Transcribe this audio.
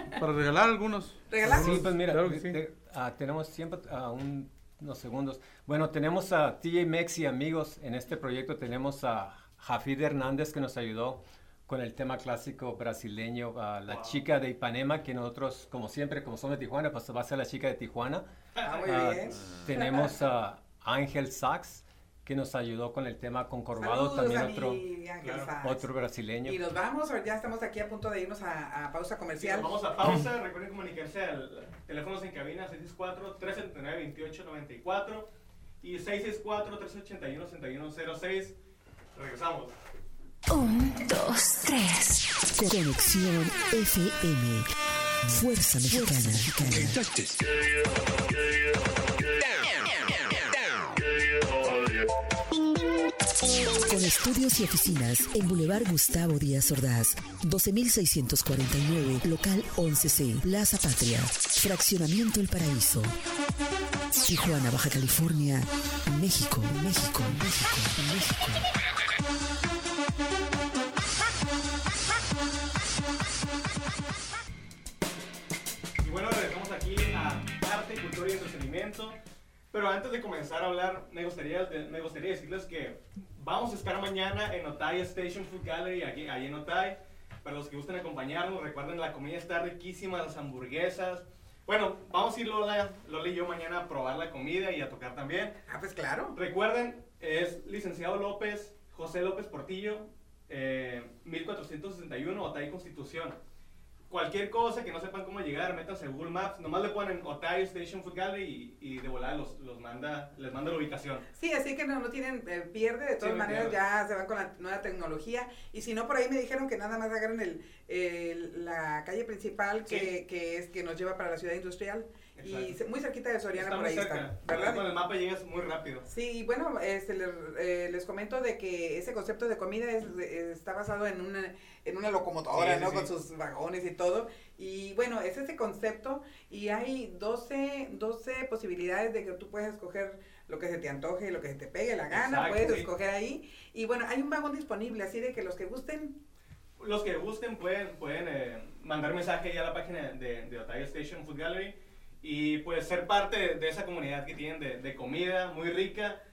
para regalar algunos. ¿Regalar? Sí, pues mira, Claro que sí. te- ah, tenemos siempre ah, un- unos segundos. Bueno, tenemos a TJ Mex y amigos. En este proyecto tenemos a Jafid Hernández que nos ayudó con el tema clásico brasileño, a la Wow. chica de Ipanema, que nosotros, como siempre, como somos de Tijuana, pues va a ser la chica de Tijuana. Ah, muy Ah, bien. tenemos a Ángel Sachs, que nos ayudó con el tema Concorvado, también otro, claro, otro brasileño. Y nos vamos, ya estamos aquí a punto de irnos a, a pausa Sí, comercial. nos vamos a pausa. Recuerden comunicarse al teléfonos en cabina 664-379-2894 y 664-381-6106. Regresamos. Un, dos, tres. Conexión FM. Fuerza Mexicana. Con estudios y oficinas en Boulevard Gustavo Díaz Ordaz, 12649, local 11C, Plaza Patria, Fraccionamiento El Paraíso. Tijuana, Baja California, México, México, México, México. Pero antes de comenzar a hablar, me gustaría, me gustaría decirles que vamos a estar mañana en Otay Station Food Gallery, aquí, ahí en Otay. Para los que gusten acompañarnos, recuerden la comida está riquísima, las hamburguesas. Bueno, vamos a ir Lola, Lola y yo mañana a probar la comida y a tocar también. Ah, pues claro. Recuerden, es licenciado López, José López Portillo, eh, 1461, Otay Constitución cualquier cosa que no sepan cómo llegar, métanse Google Maps, nomás le ponen Otay Station Food Gallery y, y de volada los, los, manda, les manda la ubicación. Sí, así que no, no tienen eh, pierde, de todas maneras ya se van con la nueva tecnología y si no por ahí me dijeron que nada más agarren el, el la calle principal que, que, es que nos lleva para la ciudad industrial. Y muy cerquita de Soriana por ahí está. ¿verdad? Con el mapa llegas muy rápido. Sí, bueno, este, les, eh, les comento de que ese concepto de comida es, está basado en una, en una locomotora, ¿no? Con sus vagones y todo. Y bueno, es ese concepto y hay 12, 12 posibilidades de que tú puedes escoger lo que se te antoje, lo que se te pegue la gana, puedes escoger ahí. Y bueno, hay un vagón disponible, así de que los que gusten los que gusten pueden, pueden eh, mandar mensaje ya a la página de, de Otay Station Food Gallery y pues ser parte de, esa comunidad que tienen de, de, comida muy rica.